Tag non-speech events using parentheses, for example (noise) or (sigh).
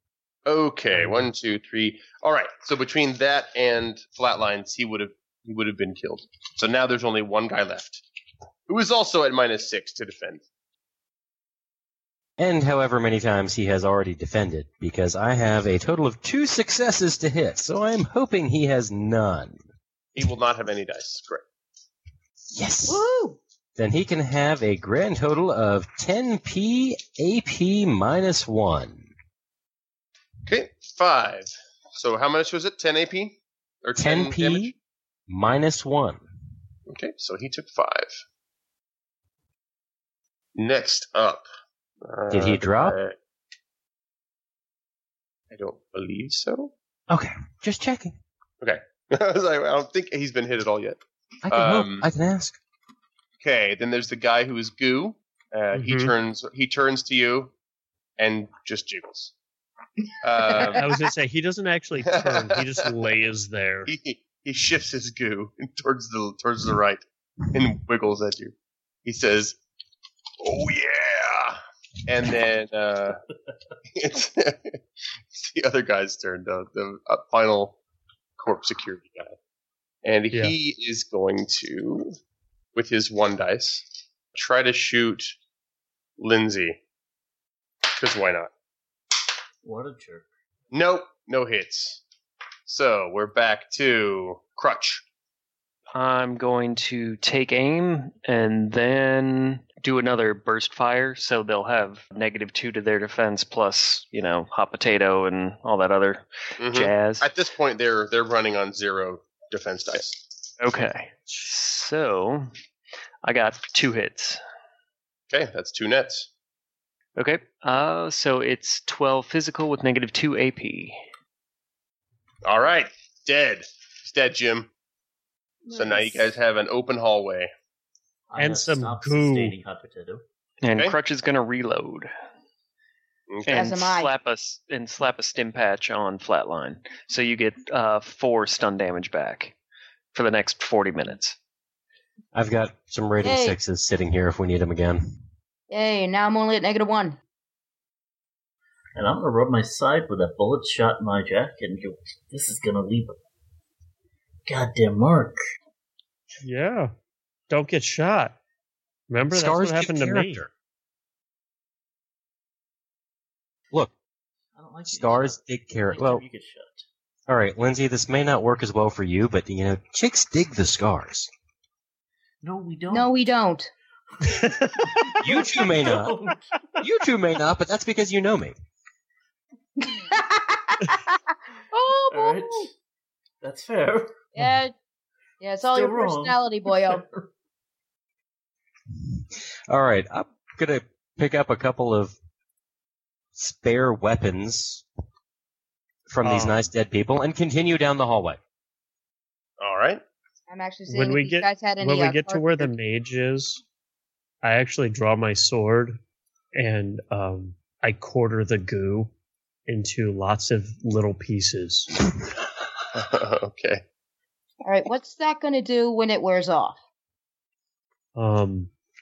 Okay, one, two, three. All right. So between that and flatlines, he would have he would have been killed. So now there's only one guy left, who is also at minus six to defend. And however many times he has already defended, because I have a total of two successes to hit, so I am hoping he has none. He will not have any dice. Great. Yes. Woo! Then he can have a grand total of 10p AP minus 1. Okay, five. So how much was it? Ten AP or 10 damage? 10p minus 1. Okay, so he took five. Next up. Did he drop? uh, I don't believe so. (laughs) Just checking. I was like, I don't think he's been hit at all yet. I can Um, help. I can ask. Okay, then there's the guy who is goo. Uh, He Mm-hmm. Mhm. turns he turns to you and just jiggles. Um, I was gonna say he doesn't actually turn; (laughs) he just lays (laughs) there. he, he shifts his goo (laughs) towards the towards the right and wiggles at you. He says, "Oh yeah," and then uh, (laughs) it's, it's the other guy's turn, the the uh, final corp security guy, and Yeah. he is going to, with his one dice, try to shoot Lindsay. Because why not? What a jerk. Nope, no hits. So we're back to Crutch. I'm going to take aim and then do another burst fire, so they'll have negative two to their defense, plus you know hot potato and all that other Mhm. jazz. At this point, they're they're running on zero defense dice. Okay, so I got two hits. Okay, that's two nets. Okay, uh, so it's twelve physical with negative two AP. All right, dead. He's dead, Jim. So now you guys have an open hallway. I And have some stopped goo. sustaining hot potato. And Okay. Crutch is gonna reload Okay. and As am I. slap us and slap a stim patch on flatline, so you get uh, four stun damage back for the next forty minutes. I've got some rating Hey. sixes sitting here if we need them again. Yay, now I'm only at negative one. And I'm gonna rub my side with a bullet shot in my jacket and go, this is gonna leave a goddamn mark. Yeah, don't get shot. Remember Scars that's what happened give to me. character. Look, I don't like stars dig Anytime character. Well, you get shot. all right, Lindsay, this may not work as well for you, but you know, chicks dig the scars. No, we don't. No, (laughs) we don't. You two may not. don't. You two may not, but that's because you know me. oh, All right. boy. That's fair. Yeah, yeah, it's all Still your wrong. personality, (laughs) Oh, boyo. All right, I'm gonna pick up a couple of spare weapons from these Oh. nice dead people and continue down the hallway. All right. (laughs) I'm actually When seeing we if get- you guys had any. when we uh, get to cards. where the mage is, I actually draw my sword and um, I quarter the goo into lots of little pieces. okay. All right, what's that going to do when it wears off? Um,